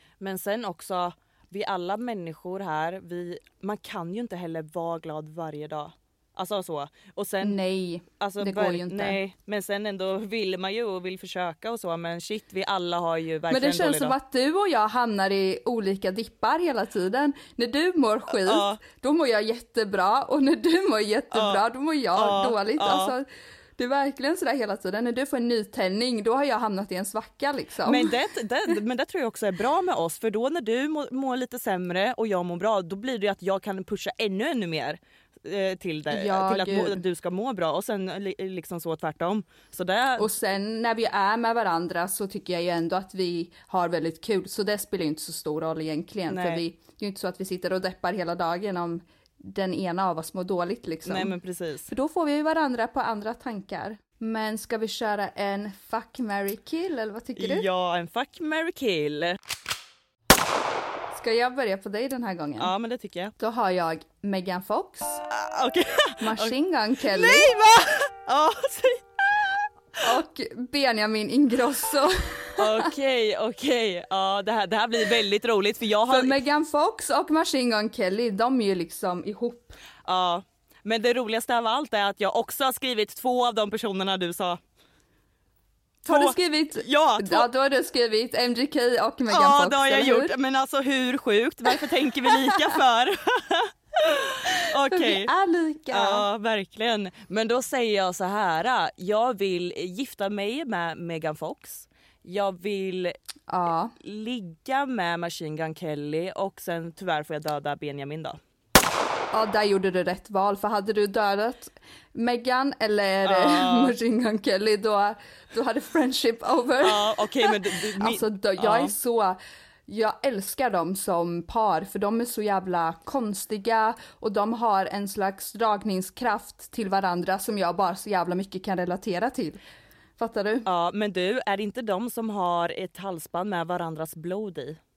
Men sen också, vi alla människor här, vi, man kan ju inte heller vara glad varje dag. Alltså så. Och sen, Nej, alltså, det går ju inte. Nej, men sen ändå vill man ju och vill försöka och så men shit vi alla har ju verkligen Men det känns som dag. att du och jag hamnar i olika dippar hela tiden. När du mår skit, Ja. då mår jag jättebra och när du mår jättebra, Ja. då mår jag Ja. dåligt. Alltså, det är verkligen sådär hela tiden. När du får en nytändning, då har jag hamnat i en svacka liksom. Men det, det, men det tror jag också är bra med oss för då när du mår, mår lite sämre och jag mår bra då blir det att jag kan pusha ännu ännu mer eh, till, det, Ja, till att, må, att du ska må bra och sen li, liksom så tvärtom. Så det, Och sen när vi är med varandra så tycker jag ju ändå att vi har väldigt kul. Så det spelar ju inte så stor roll egentligen. För Nej. vi, det är ju inte så att vi sitter och deppar hela dagen om den ena av oss mår dåligt liksom. nej men precis. För då får vi ju varandra på andra tankar. Men ska vi köra en fuck, marry, kill eller vad tycker du? Ja en fuck, marry, kill. Ska jag börja på dig den här gången? Ja men det tycker jag. Då har jag Megan Fox, Ah, Okej. Machine Gun Kelly Nej va? Säg- och Benjamin Ingrosso. Okej okej. Ja det här, det här blir väldigt roligt för jag För har... Megan Fox och Machine Gun Kelly, de är ju liksom ihop. Ja. Men det roligaste av allt är att jag också har skrivit två av de personerna du sa. Har du Två- skrivit? Ja, två- ja, då har du skrivit MGK och Megan Ja Fox, det har jag gjort. hur? Men alltså hur sjukt? Varför tänker vi lika för? Okej. Vi är lika. Ja, verkligen. Men då säger jag så här. Jag vill gifta mig med Megan Fox. Jag vill Ja. ligga med Machine Gun Kelly och sen tyvärr får jag döda Benjamin då. ja, där gjorde du rätt val. För hade du dödat Megan eller Ja. Machine Gun Kelly då, då hade friendship over. Ja, okej men du, du, Alltså då, jag ja. är så, jag älskar dem som par för de är så jävla konstiga och de har en slags dragningskraft till varandra som jag bara så jävla mycket kan relatera till. Fattar du? Ja, men du, är det inte de som har ett halsband med varandras blod i?